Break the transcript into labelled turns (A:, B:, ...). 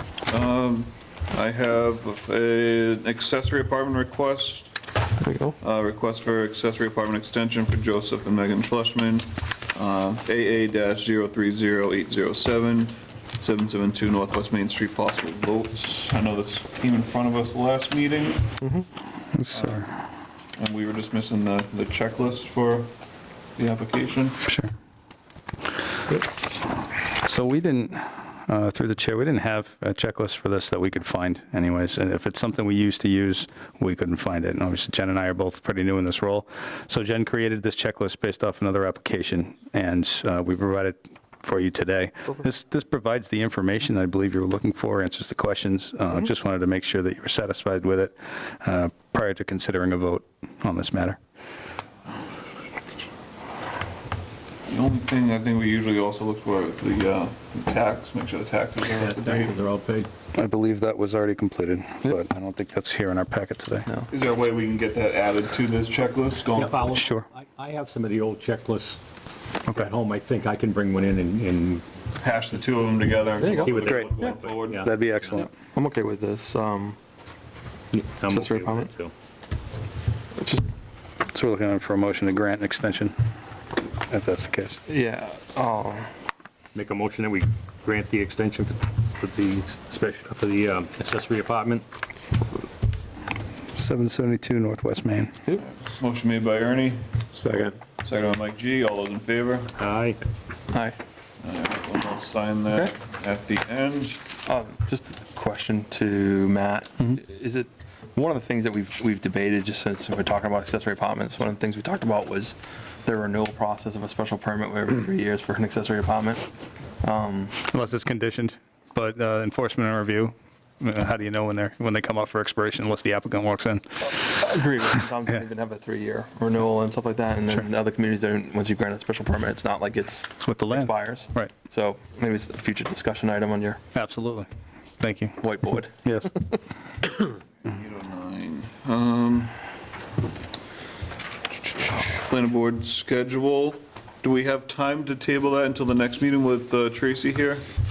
A: I have a- an accessory apartment request
B: There we go.
A: Uh, Request for accessory apartment extension for Joseph and Megan uh, Fleshman, AA-030807, 772 Northwest Main Street, possible votes. I know this came in front of us last meeting,
C: so,
A: and we were just missing the the checklist for the application.
C: sure. So we didn't, uh, through the chair, we didn't have a checklist for this that we could find anyways. And if it's something we used to use, we couldn't find it. And obviously Jen and I are both pretty new in this role. So Jen created this checklist based off another application and uh, we provided for you today. This, this provides the information that I believe you were looking for, answers the questions. Uh, Just wanted to make sure that you were satisfied with it uh, prior to considering a vote on this matter.
A: The only thing I think we usually also look for is the uh, tax, make sure the taxes are up to date.
D: They're all paid.
C: I believe that was already completed, but I don't think that's here in our packet today.
A: Is there a way we can get that added to this checklist going?
C: Sure.
D: I- I have some of the old checklists
C: Okay.
D: at home. I think I can bring one in and- and
A: Hash the two of them together.
D: There you go.
A: See what they
C: Great.
A: look Going forward.
D: Yeah.
C: That'd be excellent.
B: I'm okay with this. Um,
D: I'm
B: Accessory
D: okay with
B: apartment?
D: it, too.
B: just,
C: So we're looking for a motion to grant an extension, if that's the case.
B: yeah. Oh,
D: Make a motion that we grant the extension for the special, for the um, accessory apartment.
C: 772 Northwest Main.
A: Motion made by Ernie,
E: Second.
A: second by Mike G. All those in favor?
D: Aye.
B: aye.
A: We'll all sign that at the end.
B: Um, Just a question to Matt. Is it, one of the things that we've, we've debated, just since we're talking about accessory apartments, one of the things we talked about was the renewal process of a special permit where every three years for an accessory apartment.
C: Unless it's conditioned, but uh, enforcement and review, uh, how do you know when they're, when they come up for expiration unless the applicant walks in?
B: I agree with you. Sometimes they even have a three-year renewal and stuff like that, and then other communities, don't- once you grant a special permit, it's not like it's
C: It's with the land.
B: expires.
C: Right,
B: So maybe it's a future discussion item on your
C: absolutely. Thank you.
B: whiteboard.
C: Yes.
A: 809. Um, Planning board schedule. Do we have time to table that until the next meeting with uh, Tracy here?